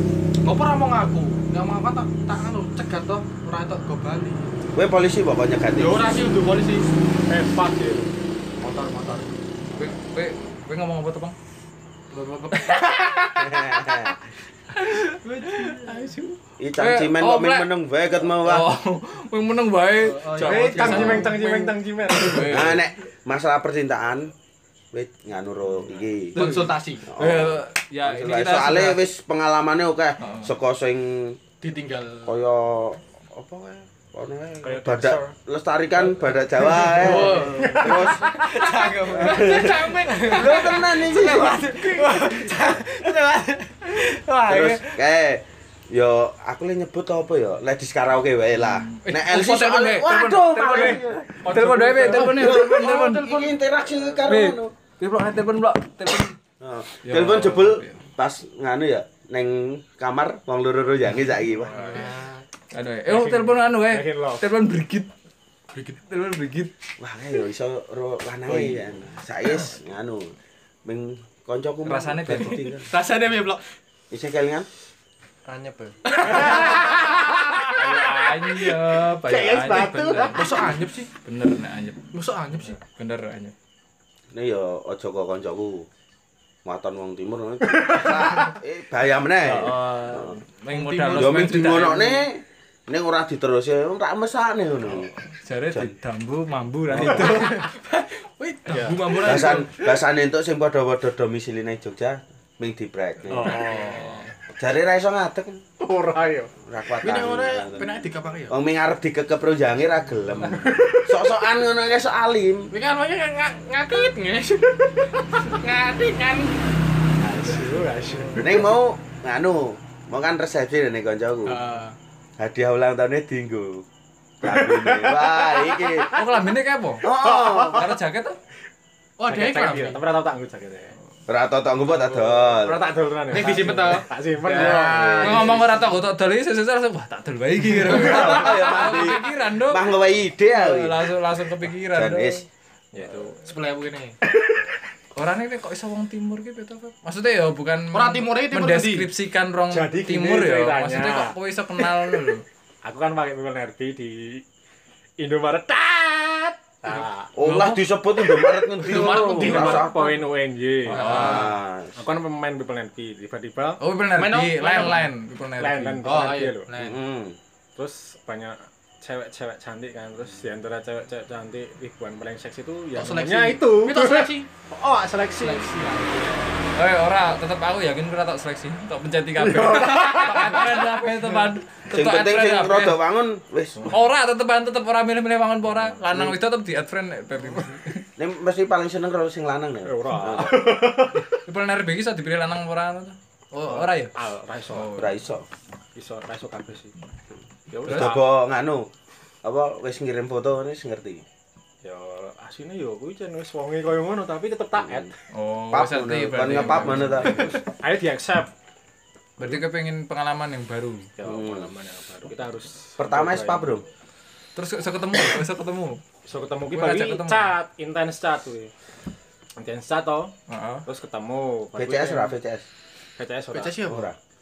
Ngopo ora mau ngaku? Enggak mau apa tak tak anu cegat toh ora tok go bali. Kowe polisi pokoknya ganti. Ya ora sih untuk polisi. Eh, fuck ya. Motor-motor. Kowe kowe kowe ngomong apa to, Bang? Ih, cangcimen Eh, oh, kok min Blek. meneng wae ket mau wah. Oh, kowe meneng wae. Oh, iya. Eh, Jawa tang cimeng, biasanya tang cimeng, tang cimeng. wae. Nah, Ah, nek masalah percintaan wis nganu ro iki. Konsultasi. Oh. Eh, ya ini kita sudah- soalnya Oh. wis pengalamannya oke Heeh. saka sing Ditinggal. kaya apa wae ono wae. Kayak badak dancer. lestarikan badak Jawa ya. Oh. Terus lho tenan iki. Wah, Terus ini- kayak yo aku le nyebut apa yo ladies karaoke wae lah. Eh, Nek telepon, LC telepon, soalnya eh, waduh. telepon, Pak. telepon, eh. Telepon dhewe, telepon dhewe, telepon telepon. Iki interaksi karo Be, ngono. telepon eh, telepon blok, telepon. Oh, Ya, Telepon jebul iya. pas nganu ya neng kamar wong loro-loro yangi saiki wah. Aduh, eh oh, telepon anu eh. Yakin lo. Telepon Brigit. Brigit, telepon Brigit. Wah, kayak yo iso Oh, ro lanange ya. Saiki wis nganu ming kancaku mau Rasane bad beda. tinggal. Rasanya piye, Blok? Isih kelingan? anyep ya. Anyep, Kayak sepatu. bener. Mosok anyep sih? Bener nek anyep. Mosok anyep sih? Bener anyep. Nek yo aja kok kancaku. Waton wong timur ngono. Nah, Eh bahaya meneh. Oh, Ning modal Yo ming dingonokne ning ora diterusi ora mesakne ngono. Jare didambu mambu ra itu. Wih, dambu mampu ra itu. Oh. Iya. Bahasan bahasan entuk sing padha-padha domisili nang Jogja ming dibrek. Jare ra iso ngadeg Ora yo. ora kuat. Wih, nek tangan, ora ngono. penak dikapake ya. Wong ming arep dikekep ro jange ra gelem. Sok-sokan ngono kae sok alim. Wih, kan wae ngakit nges. Ngakit kan. Asyik, asyik. Neng mau nganu, mau kan resepsi nih koncoku. Ah. Hadiah ulang tahunnya dinggo. Lambene. Wah, iki. Oh, kelambine kae apa? Oh, Karo jaket to? Oh, dia Jaket, jaket, iklan. Tapi ora tau tak gitu ya. nggo jakete. ora totok ngumpet adol. Ora tak dolanan. ya. Nek disimpen to. Tak simpen Ya. yo. Ah, Ngomong iya. ora tak gotok dol iki sesuk langsung wah tak dol wae iki. kira. Ya mandi. Kepikiran dong. Mah nggawe ide aku. Langsung langsung kepikiran Oh, iya. Dan dong. is Ya itu. Sebelah aku ini. Orang ini kok iso wong timur ki Peter Feb? Maksudnya ya bukan Orang timur ini timur mendeskripsikan rong Jadi gini timur ya. ceritanya. Maksudnya kok kowe iso kenal lho. Aku kan pakai People Nerdy di Indomaret. Tat. Tak. olah disebut Indomaret ngendi. Indomaret lho. ngendi, Ora Indomaret usah poin UNJ. Ah. Aku kan pemain People Nerdy. Tiba-tiba Oh, bener Main apa? Main di apa? lain-lain, people nerdy. lain dan Oh, People iya. Nerdy ayo. lho. Nah. Mm. Terus banyak cewek-cewek cantik kan terus di antara cewek-cewek cantik ribuan paling seksi itu ya Tok seleksi. semuanya itu Itu seleksi. oh seleksi Seleksi. Eh ora, tetep aku yakin kira tak seleksi, tak penceti kabeh. Tak aturan kabeh tepan. Sing penting sing rada wangun wis. Ora tetepan tetep ora milih-milih wangun apa ora. Lanang itu tetep di add friend nek Pepi. Ning mesti paling seneng karo sing lanang nek. Eh, ora People nerdy iki iso dipilih lanang apa ora. Oh, ora ya? Ah, al raiso Ora iso. iso raiso kabeh sih ya wis Wis tak- coba nganu. Apa wis ngirim foto wis ngerti. ya asine yo kuwi jan wis wonge koyo ngono tapi tetep tak add Oh, Pap bisa di- ngono. Kon berarti. ngepap ngono ta. Hmm. ayo di accept Berarti kepengin pengalaman yang baru. ya Hmm. pengalaman yang baru kita harus ya. Pertama es pak bro. Terus kok iso ketemu, kok iso ketemu. so ketemu Gua kita ngajak lagi ketemu. chat intense chat kuwi intense chat toh Heeh. terus ketemu Baru BCS kuwi- ora BCS. BCS ora Baca siapa? Ora.